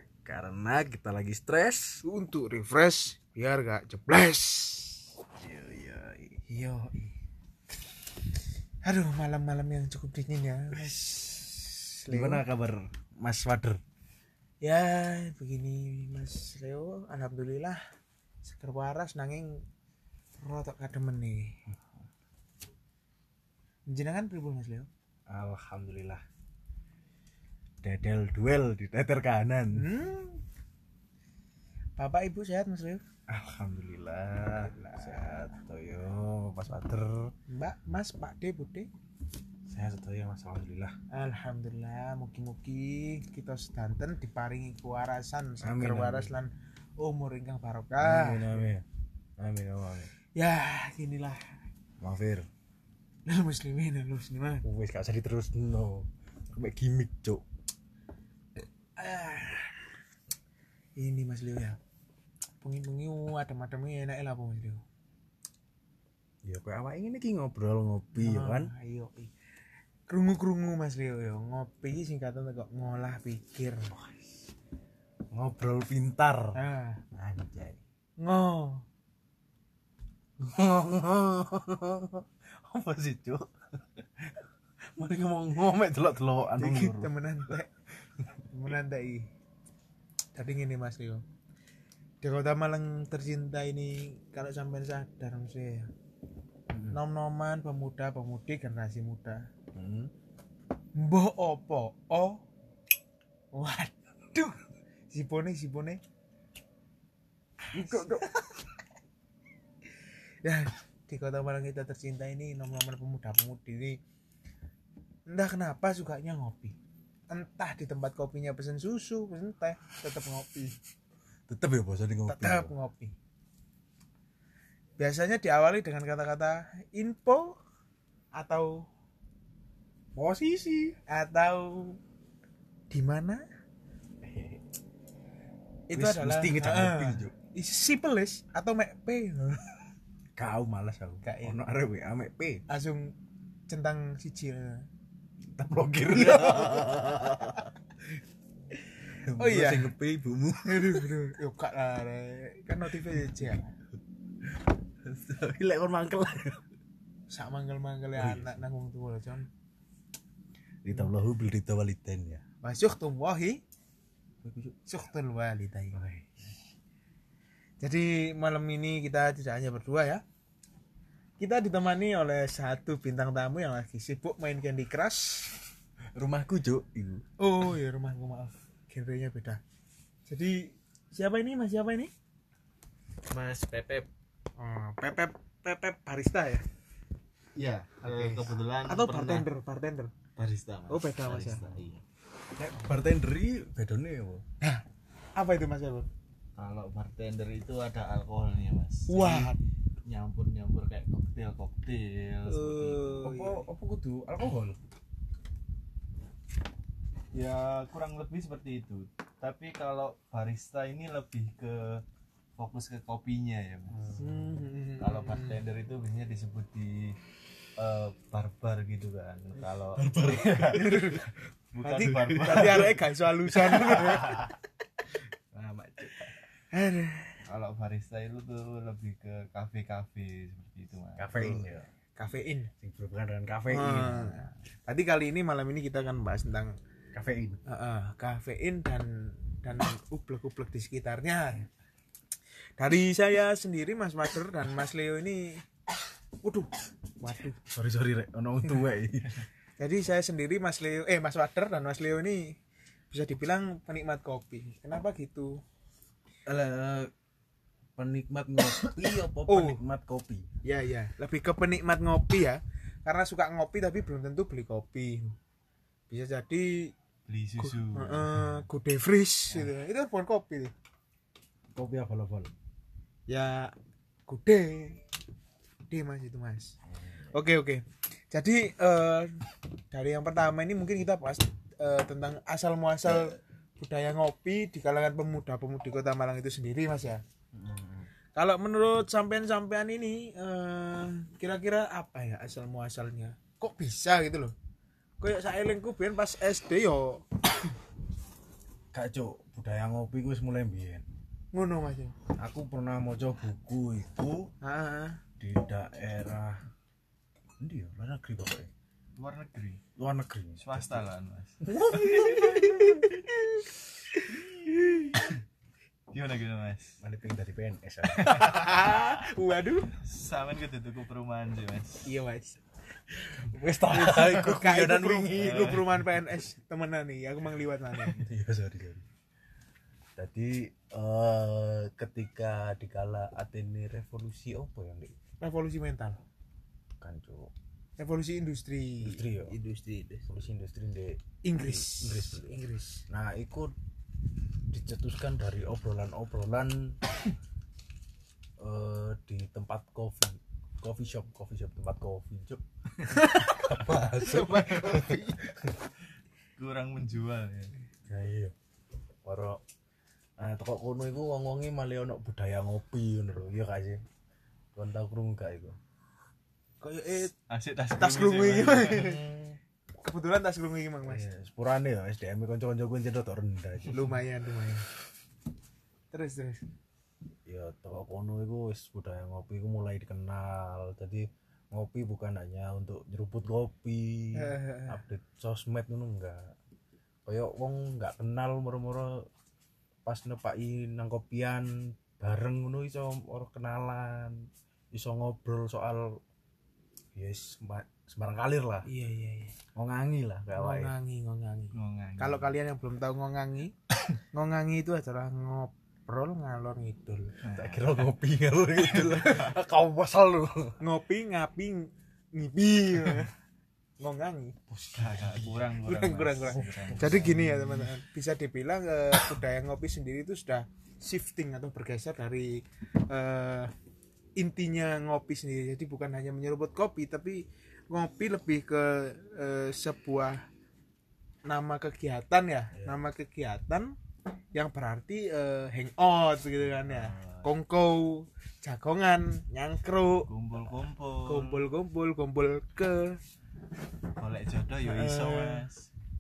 Karena kita lagi stres untuk refresh biar gak jeblas Yo yo yo aduh malam-malam yang cukup dingin ya mas Leo. Gimana kabar Mas Wader? ya begini mas Leo alhamdulillah seger waras nanging rotok kademen nih jenengan pribun mas Leo Alhamdulillah Dedel duel di teter kanan hmm. bapak ibu sehat mas Leo Alhamdulillah Sehat Toyo Mas Wader mbak mas pak de bude Sehat Toyo Mas Alhamdulillah Alhamdulillah, mugi-mugi kita sedanten diparingi Amin, kewarasan, seger amin. waras lan umur ingkang barokah. Amin amin Amin amin Ya, inilah Maafir Nal muslimin, nal muslimat. Wes gak usah diterus no Kayak gimmick cok Ah. Ini Mas Leo ya. uh, Pengi-pengi adem-ademnya enak lah apa, Mas Leo. Ya kayak awak ini ki ngobrol ngopi ya kan Ah, Ayo. i. Krungu-krungu Mas Leo ya, ngopi iki singkatan kok ngolah pikir. Ngobrol pintar Ah, Anjay ngo. apa sih cuk mereka mau ngomek telok telokan Iki temenan teh. Temenan teh. iki. Tapi ngene Mas Rio. Di kota Malang tercinta ini kalau sampai sadar Mas Rio, ya. Nom-noman pemuda pemudi generasi muda. Hmm? Mbok opo o. Waduh. Sipone sipone. Ya, di kota Malang kita tercinta ini nom-noman pemuda pemudi ini entah kenapa sukanya ngopi. Entah di tempat kopinya pesen susu, pesen teh, tetap ngopi. tetep ya bosan di ngopi tetap ngopi biasanya diawali dengan kata-kata info atau posisi atau di mana itu Wis, adalah mesti ngejak Ah, ngopi, Juk. is- sipelis atau mekp kau malas aku Gak ono enak. arek WA mek P langsung centang siji kita blokir Oh iya. sing ngepi ibumu aduh aduh yo kak lah Rek. kan notifnya siji ya tapi lek kon mangkel sak manggel manggel Oh, iya. anak nang wong tuwa Jon ditablahu bil ditawaliten ya wasyuh tumwahi syuhtul walidai Jadi malam ini kita tidak hanya berdua ya. Kita ditemani oleh satu bintang tamu yang lagi sibuk main Candy Crush. rumahku cuk iku Oh ya rumahku maaf, genrenya beda. Jadi siapa ini mas siapa ini? Mas Pepep. Oh, Pepep Pepep barista ya? Iya, Oke. eh, kebetulan Atau pernah- bartender bartender? barista, Mas. Oh, beda, Mas, ya. Barista, iya. nek bartender iki bedone ya apa? Apa itu mas Pepep? Kalau bartender itu ada alkoholnya, Mas. Wah, Nyampur-nyampur kayak koktail-koktail seperti itu. eh, apa apa kudu alkohol Ya, kurang lebih seperti itu. Tapi kalau barista ini lebih ke fokus ke kopinya ya, Mas. Hmm. Kalau bartender itu biasanya disebut di eh, barbar gitu kan. Kalau bukan Berarti- barbar. Berarti arahnya gak iso alusan. Nah, Mak Cuk. Aduh. kalau barista itu tuh lebih ke kafe-kafe seperti itu mas kafein ya Kafein. sing berhubungan dengan kafein Ah. Berarti kali ini malam ini kita akan bahas tentang kafein Heeh, kafein dan dan ublek-ublek di sekitarnya. Dari saya sendiri Mas Wader dan Mas Leo ini waduh, waduh. sorry sorry rek ono tuwa iki Jadi saya sendiri Mas Leo eh Mas Wader dan Mas Leo ini bisa dibilang penikmat kopi. Kenapa gitu? Ala, penikmat ngopi apa Oh. penikmat kopi Ya ya, lebih ke penikmat ngopi ya. Karena suka ngopi tapi belum tentu beli kopi. Bisa jadi beli susu heeh, Goodie Fresh gitu. Itu bukan kopi tuh. kopi apa level ya gede gede mas itu mas oke oke jadi eh, dari yang pertama ini mungkin kita bahas eh, tentang asal muasal budaya ngopi di kalangan pemuda pemudi kota Malang itu sendiri mas ya kalau menurut sampean-sampean ini eh, kira-kira apa ya asal muasalnya kok bisa gitu loh Kayak saelingku biyen pas SD yo Gak cuk, budaya ngopi ku wis mulai mbiyen. ngono Mas. ya. Aku pernah maca buku iku Heeh. di daerah Endi ya? Luar negeri pokoknya. luar negeri Luar negeri. swasta lah mas gimana gimana mas Mana kering dari PNS ya. Waduh. samen gitu tuku perumahan sih mas Iya Mas. Wis tak iku Kayak kayonan iku perum- wingi. iku perumahan PNS temenan nih, aku mang liwat nane. Iya, sorry, sorry. Tadi eh ketika dikala Athene revolusi apa yang di Revolusi mental, bukan cuk revolusi industri. industri ya industri industri. revolusi industri di Inggris. Inggris, betul. Inggris. nah itu dicetuskan dari obrolan-obrolan eh di tempat kopi coffee shop coffee shop tempat kopi cuk apa kurang menjual ya ya iya para nah toko kono iku wong-wonge malah ono budaya ngopi ngono lho iya gak sih kon tau krungu gak iku Kayak eh asik tas tas kerungu kerungu sih, iki. Mas. Mas. Kebetulan tas kerungu iki, Mang Mas. Iya, sepurane ya SDM kanca-kanca kuwi cedok tok rendah sih. Lumayan, lumayan. Terus, terus. ya toko kono itu wis budaya ngopi itu mulai dikenal jadi ngopi bukan hanya untuk nyeruput kopi Iya. Hehehe. update sosmed itu enggak kayak wong nggak kenal moro-moro pas nepaki nang kopian bareng ngono iso orang kenalan iso ngobrol soal yes semba- sembarang kalir lah Iya, iya, iya. ngongangi lah kayak awake. Ngongangi, ngongangi. Ngongang. Kalau kalian yang belum tahu ngongangi, ngongangi itu adalah ngobrol ngalor ngidul. tak kira ngopi ngalur gitu lah kau pasal lu Ngopi, ngapi, ngipi. ngongangi. Nah, kurang kurang Kurang, Mas. kurang, kurang. Jadi gini ya teman-teman, bisa dibilang eh, budaya ngopi sendiri itu sudah shifting atau bergeser dari eh, intinya ngopi sendiri. Jadi bukan hanya menyeruput kopi, tapi ngopi lebih ke eh, sebuah nama kegiatan ya, nama kegiatan yang berarti eh, hangout gitu kan ya, kongko, jagongan, nyangkruk, kumpul-kumpul kumpul-kumpul, kumpul ke golek jodoh yo iso mas